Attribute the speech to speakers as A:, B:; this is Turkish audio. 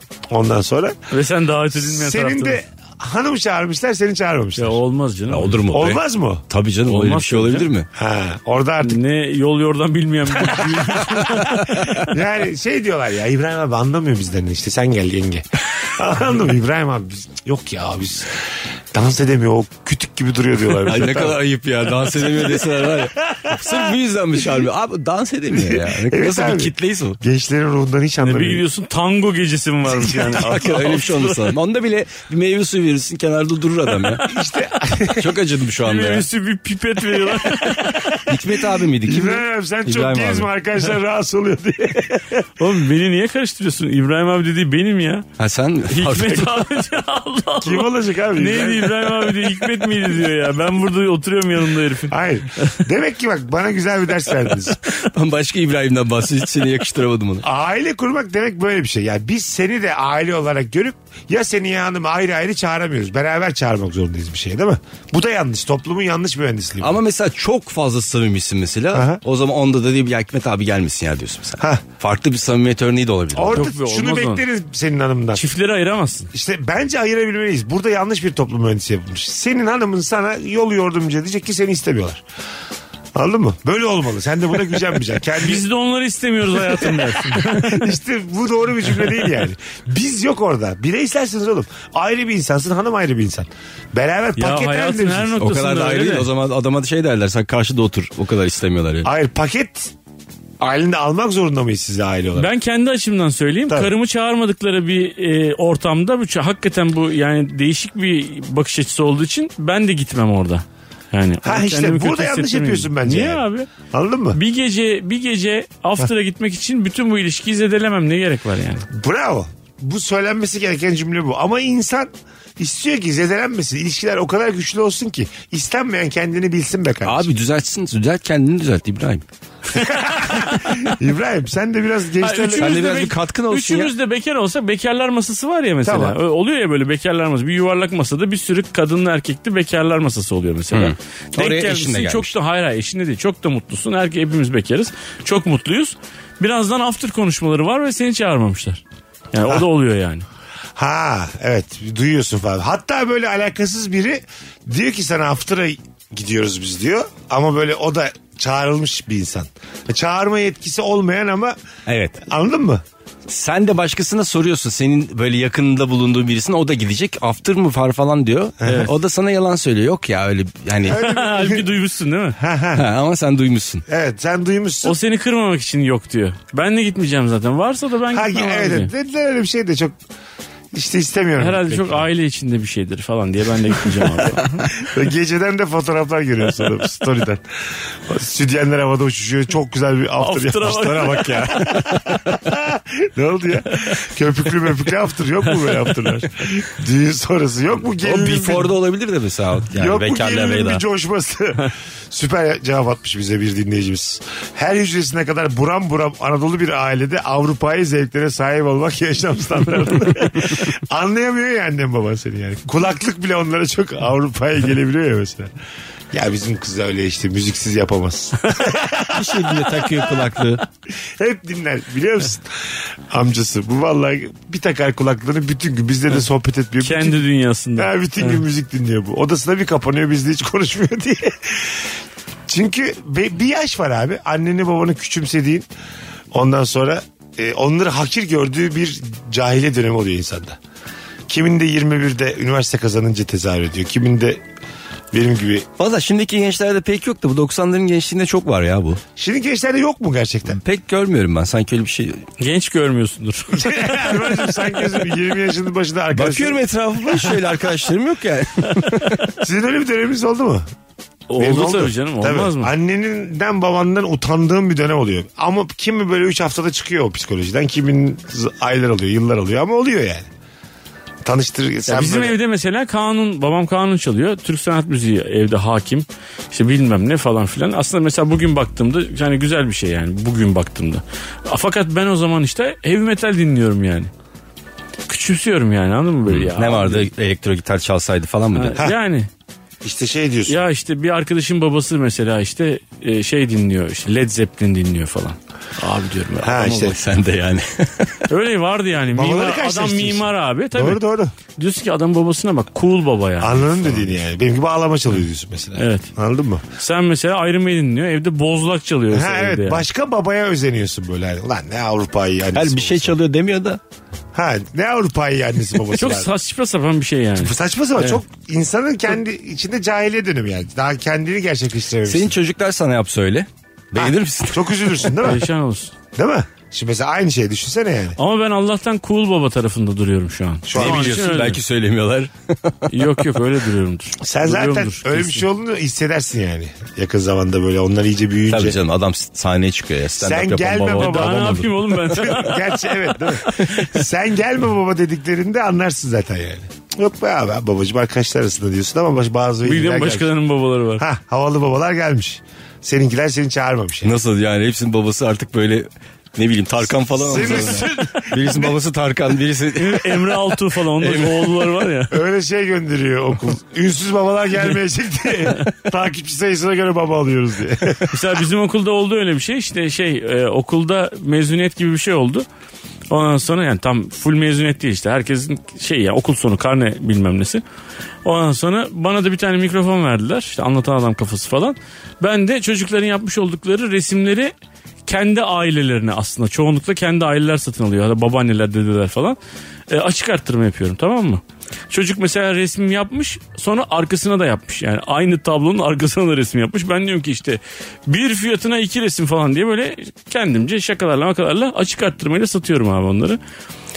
A: Ondan sonra
B: Ve sen davet edilmeyen
A: senin de
B: taraftasın.
A: hanım çağırmışlar seni çağırmamışlar.
B: Ya olmaz canım.
C: Ya olur mu? Be?
A: Olmaz mı?
C: Tabii canım öyle bir
B: Olmaz
C: şey
B: tabii
C: olabilir
B: canım.
C: mi?
A: Ha, orada artık
B: Ne yol yordan bilmeyen bir
A: yani şey diyorlar ya İbrahim abi anlamıyor bizden işte sen gel yenge. Anladın mı İbrahim abi biz, yok ya biz dans edemiyor o kütük gibi duruyor diyorlar.
C: Ay
A: bize.
C: ne kadar ayıp ya dans edemiyor deseler var ya. Sırf bu yüzden mi çağırmıyor? Abi dans edemiyor ya. Ne-
A: Evet
C: Nasıl
A: abi.
C: bir kitleyiz bu?
A: Gençlerin ruhundan hiç
B: bir
A: anlamıyor.
B: gidiyorsun tango gecesi mi varmış yani?
C: Hakikaten öyle bir şey olmuş sanırım. Onda bile bir meyve suyu verirsin kenarda durur adam ya. İşte. Çok acıdım şu anda ya.
B: Birisi bir pipet veriyorlar.
C: Hikmet abi miydi? Kimdi?
A: İbrahim abi sen çok
C: İbrahim abi.
A: gezme arkadaşlar rahatsız oluyor diye.
B: Oğlum beni niye karıştırıyorsun? İbrahim abi dediği benim ya.
C: Ha sen
B: Hikmet abi diyor. Allah Allah.
A: Kim olacak abi?
B: Neydi İbrahim abi diyor. Hikmet miydi diyor ya. Ben burada oturuyorum yanımda herifin.
A: Hayır. Demek ki bak bana güzel bir ders verdiniz.
C: ben başka İbrahim'den bahsediyorum. Hiç seni yakıştıramadım ona.
A: aile kurmak demek böyle bir şey. Yani biz seni de aile olarak görüp ya seni ya hanımı ayrı ayrı çağıramıyoruz. Beraber çağırmak zorundayız bir şey değil mi? Bu da yanlış. Toplumun yanlış mühendisliği. bu.
C: Ama mesela çok fazla samimisin mesela.
A: Aha.
C: O zaman onda da değil ya Hikmet abi gelmesin ya diyorsun mesela.
A: Ha.
C: Farklı bir samimiyet örneği de olabilir.
A: Orada
B: Yok be,
A: şunu
B: olmaz o.
A: bekleriz senin hanımdan.
B: Çiftleri ayıramazsın.
A: İşte bence ayırabilmeliyiz. Burada yanlış bir toplum mühendisi yapılmış. Senin hanımın sana yol yordamcı diyecek ki seni istemiyorlar. Anladın mı? Böyle olmalı. Sen de buna gücenmeyeceksin. Kendi
B: Biz de onları istemiyoruz hayatım dersin.
A: işte bu doğru bir cümle değil yani. Biz yok orada. Bireyselsiniz oğlum. Ayrı bir insansın, hanım ayrı bir insan. Beraber
B: ya
A: paket
B: hayatın her
A: halinde
B: noktasında
C: o kadar da
B: öyle
C: ayrı değil.
B: de.
C: O zaman adama şey derler sen karşıda otur. O kadar istemiyorlar yani.
A: Hayır paket halinde almak zorunda mıyız size aile olarak?
B: Ben kendi açımdan söyleyeyim.
A: Tabii.
B: Karımı çağırmadıkları bir e, ortamda bu hakikaten bu yani değişik bir bakış açısı olduğu için ben de gitmem orada. Yani
A: ha
B: kendimi
A: işte
B: kötü
A: burada yanlış
B: hissettirmeyeyim.
A: yapıyorsun bence.
B: Niye
A: yani.
B: abi?
A: Anladın mı?
B: Bir gece bir gece after'a gitmek için bütün bu ilişkiyi zedelemem ne gerek var yani?
A: Bravo. Bu söylenmesi gereken cümle bu. Ama insan istiyor ki zedelenmesin. İlişkiler o kadar güçlü olsun ki istenmeyen kendini bilsin be kardeşim.
C: Abi düzeltsin. Düzelt kendini düzelt İbrahim.
A: İbrahim sen de biraz
B: Ay, üçümüz
A: gençlerle...
C: Sen de biraz
B: bek-
C: bir katkın olsun
B: üçümüz de bekar olsa bekarlar masası var ya mesela.
A: Tamam.
B: Ö- Oluyor ya böyle bekarlar masası. Bir yuvarlak masada bir sürü kadınla erkekli bekarlar masası oluyor mesela. Denk
C: Oraya
B: gelmişsin,
C: eşinle
B: Çok da hayır hayır eşinle değil. Çok da mutlusun. Erkek hepimiz bekarız. Çok mutluyuz. Birazdan after konuşmaları var ve seni çağırmamışlar. Yani o da oluyor yani.
A: Ha evet duyuyorsun falan. Hatta böyle alakasız biri diyor ki sana after'a gidiyoruz biz diyor. Ama böyle o da çağrılmış bir insan. E, Çağırma yetkisi olmayan ama
C: Evet.
A: anladın mı?
C: Sen de başkasına soruyorsun. Senin böyle yakınında bulunduğun birisine o da gidecek. After mı far falan diyor. O da sana yalan söylüyor. Yok ya öyle yani.
B: Halbuki duymuşsun değil mi?
C: Ha, ama sen duymuşsun.
A: Evet sen duymuşsun.
B: O seni kırmamak için yok diyor. Ben de gitmeyeceğim zaten. Varsa da ben
A: ha,
B: gitmem. abi
A: evet,
B: diyor.
A: evet dediler öyle bir şey de çok işte istemiyorum.
B: Herhalde çok aile içinde bir şeydir falan diye ben de gitmeyeceğim abi.
A: Ve Geceden de fotoğraflar görüyorsun adam story'den. Sütyenler havada uçuşuyor. Çok güzel bir after
B: After'a bak.
A: yapmışlara bak ya. ne oldu ya? Köpüklü möpüklü after yok mu böyle afterlar? Düğün sonrası yok mu?
C: O
A: Gelinin bir-
C: before'da olabilir de mesela. Yani
A: yok mu
C: bekarlığa
A: gelinin
C: veda.
A: bir coşması? Süper cevap atmış bize bir dinleyicimiz. Her hücresine kadar buram buram Anadolu bir ailede Avrupa'yı zevklere sahip olmak yaşam standartı. Anlayamıyor ya annem baban seni yani. Kulaklık bile onlara çok Avrupa'ya gelebiliyor ya mesela. Ya bizim kız öyle işte müziksiz yapamaz.
C: Bir şey dinle takıyor kulaklığı.
A: Hep dinler biliyor musun? Amcası bu vallahi bir takar kulaklığını bütün gün bizle de sohbet etmiyor. Bütün-
B: Kendi dünyasında.
A: Ha, bütün gün müzik dinliyor bu. Odasına bir kapanıyor bizle hiç konuşmuyor diye. Çünkü be- bir yaş var abi. Anneni babanı küçümsediğin ondan sonra e, onları hakir gördüğü bir cahile dönemi oluyor insanda. Kimin de 21'de üniversite kazanınca tezahür ediyor. Kimin de benim gibi.
C: Valla şimdiki gençlerde pek yok da bu 90'ların gençliğinde çok var ya bu.
A: Şimdi gençlerde yok mu gerçekten?
C: Pek görmüyorum ben sanki öyle bir şey.
B: Genç görmüyorsundur.
A: Erman'cığım sen gözüm 20 yaşının başında
C: Bakıyorum
A: arkadaşlar.
C: etrafıma şöyle arkadaşlarım yok yani.
A: Sizin öyle bir döneminiz oldu mu? Benim
B: Oldu
A: oldu.
B: tabii canım olmaz mı?
A: Anneninden babandan utandığım bir dönem oluyor. Ama kimi böyle 3 haftada çıkıyor o psikolojiden. Kimin z- aylar alıyor, yıllar alıyor ama oluyor yani. Tanıştır sen
B: Ya bizim
A: böyle-
B: evde mesela kanun babam kanun çalıyor. Türk sanat müziği evde hakim. İşte bilmem ne falan filan. Aslında mesela bugün baktığımda yani güzel bir şey yani bugün baktığımda. Fakat ben o zaman işte heavy metal dinliyorum yani. Küçümsüyorum yani anladın mı böyle ya?
A: Hmm.
C: ne vardı elektro gitar çalsaydı falan mı? dedi.
B: Ha, Yani
A: işte şey diyorsun.
B: ya işte bir arkadaşın babası mesela işte e, şey dinliyor işte Led Zeppelin dinliyor falan. Abi diyorum ya.
A: ha
B: adama
A: işte.
B: bak.
C: Sen de yani.
B: Öyle vardı yani.
A: Babaları
B: Mimar, adam
A: karşılaştırıyorsun.
B: mimar abi tabii.
A: Doğru doğru.
B: Diyorsun ki adam babasına bak cool baba yani.
A: Anladım dediğini yani. Benim gibi ağlama çalıyor diyorsun mesela.
B: Evet.
A: Anladın mı?
B: Sen mesela Iron Maiden dinliyor evde bozlak çalıyor.
A: Ha
B: mesela
A: evet.
B: evde yani.
A: Başka babaya özeniyorsun böyle. Yani. Lan ne Avrupa'yı annesi
C: Her bir şey
A: babası.
C: çalıyor demiyor da.
A: Ha ne Avrupa'yı annesi babası.
B: Çok
A: var.
B: saçma sapan bir şey yani.
A: Bu saçma sapan çok insanın kendi içinde cahiliye dönemi yani. Daha kendini gerçekleştirememişsin.
C: Senin çocuklar sana yapsa öyle. Beğenir misin?
A: Çok üzülürsün değil mi?
B: Perişan olsun.
A: Değil mi? Şimdi mesela aynı şey düşünsene yani.
B: Ama ben Allah'tan cool baba tarafında duruyorum şu an.
A: Şu an-
B: için
C: Ne biliyorsun
B: öyle.
C: belki söylemiyorlar.
B: Yok yok öyle duruyorumdur.
A: Sen zaten
B: Duruyorumdur,
A: öyle bir
B: kesin.
A: şey olduğunu hissedersin yani. Yakın zamanda böyle onlar iyice büyüyünce.
C: Tabii canım adam sahneye çıkıyor ya. Stand-up
A: Sen
C: yapan
A: gelme baba.
B: Daha ne
C: oldu.
B: yapayım oğlum ben?
A: Gerçi evet değil mi? Sen gelme baba dediklerinde anlarsın zaten yani. Yok be abi babacım arkadaşlar arasında diyorsun ama baş- bazı
B: Bir
A: veliler
B: de
A: gelmiş.
B: başkalarının babaları var.
A: Ha, havalı babalar gelmiş. Seninkiler seni çağırmamış. Yani.
C: Nasıl yani hepsinin babası artık böyle ne bileyim Tarkan falan olmuş.
A: Senin-
C: Birisinin babası Tarkan birisi
B: Emre Altuğ falan onun oğulları var ya.
A: Öyle şey gönderiyor okul. Ünsüz babalar gelmeyecek diye. Takipçi sayısına göre baba alıyoruz diye.
B: Mesela bizim okulda oldu öyle bir şey. İşte şey e, okulda mezuniyet gibi bir şey oldu. Ondan sonra yani tam full mezuniyet değil işte. Herkesin şey ya okul sonu karne bilmem nesi. Ondan sonra bana da bir tane mikrofon verdiler. İşte anlatan adam kafası falan. Ben de çocukların yapmış oldukları resimleri kendi ailelerine aslında çoğunlukla kendi aileler satın alıyor. Ya da babaanneler, dedeler falan. E, açık arttırma yapıyorum tamam mı? Çocuk mesela resim yapmış sonra arkasına da yapmış. Yani aynı tablonun arkasına da resim yapmış. Ben diyorum ki işte bir fiyatına iki resim falan diye böyle kendimce şakalarla makalarla açık arttırmayla satıyorum abi onları.